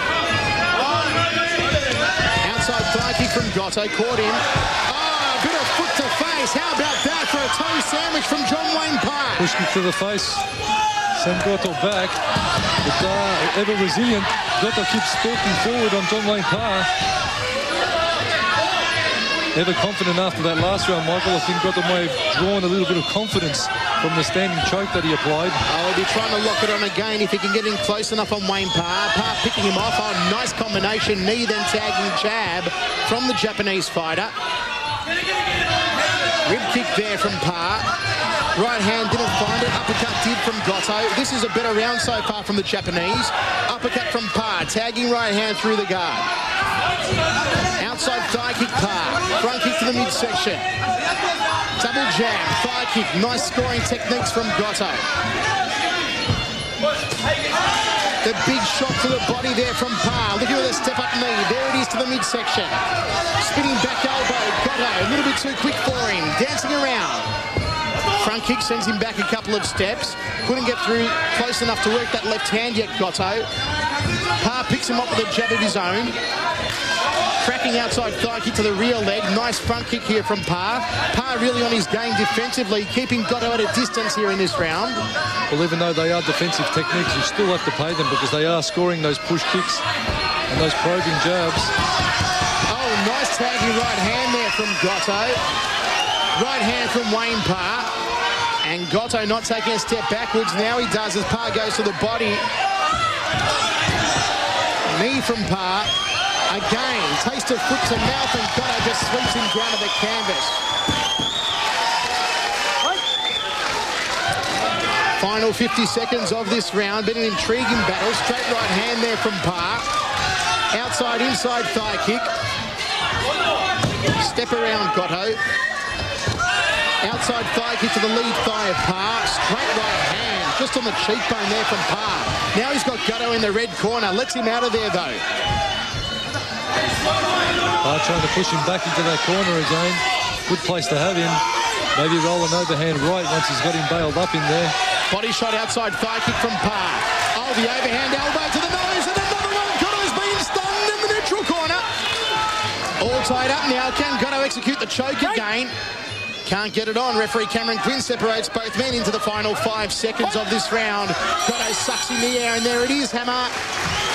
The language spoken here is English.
Outside thigh kick from Goto. Caught him. Oh, a bit of foot to face. How about that for a toe sandwich from John Wayne Parr? Push kick to the face. Send Goto back. But uh, ever resilient. Goto keeps stalking forward on John Wayne Parr. Ever confident after that last round, Michael. I think Goto may have drawn a little bit of confidence from the standing choke that he applied. Oh, he'll be trying to lock it on again if he can get in close enough on Wayne Parr. Parr picking him off. Oh, nice combination. Knee then tagging jab from the Japanese fighter. Rib kick there from Parr. Right hand didn't find it. Uppercut did from Goto. This is a better round so far from the Japanese. Uppercut from Parr. Tagging right hand through the guard. Outside thigh kick Parr. Front kick to the midsection. Double jab, thigh kick, nice scoring techniques from Goto. The big shot to the body there from Parr. Looking at the step up knee. There it is to the midsection. Spinning back elbow. Goto, a little bit too quick for him. Dancing around. Front kick sends him back a couple of steps. Couldn't get through close enough to work that left hand yet, Goto. Parr picks him up with a jab of his own. Cracking outside thigh kick to the rear leg. Nice front kick here from Parr. Parr really on his game defensively, keeping Goto at a distance here in this round. Well, even though they are defensive techniques, you still have to pay them because they are scoring those push kicks and those probing jabs. Oh, nice tagging right hand there from Goto. Right hand from Wayne Parr. And Goto not taking a step backwards. Now he does as Parr goes to the body. Knee from Parr. Again, taste of foot to mouth and Goto just sweeps him down to the canvas. Final 50 seconds of this round. Been an intriguing battle. Straight right hand there from Parr. Outside, inside thigh kick. Step around Goto. Outside thigh kick to the lead thigh of Parr. Straight right hand, just on the cheekbone there from Parr. Now he's got Goto in the red corner. Lets him out of there though. Parr trying to push him back into that corner again. Good place to have him. Maybe roll an overhand right once he's got him bailed up in there. Body shot outside thigh kick from Parr. Oh, the overhand elbow to the nose and another one. Goto's been stunned in the neutral corner. All tied up now. Can Goto execute the choke again? Can't get it on. Referee Cameron Quinn separates both men into the final five seconds of this round. Goto sucks in the air, and there it is, Hammer.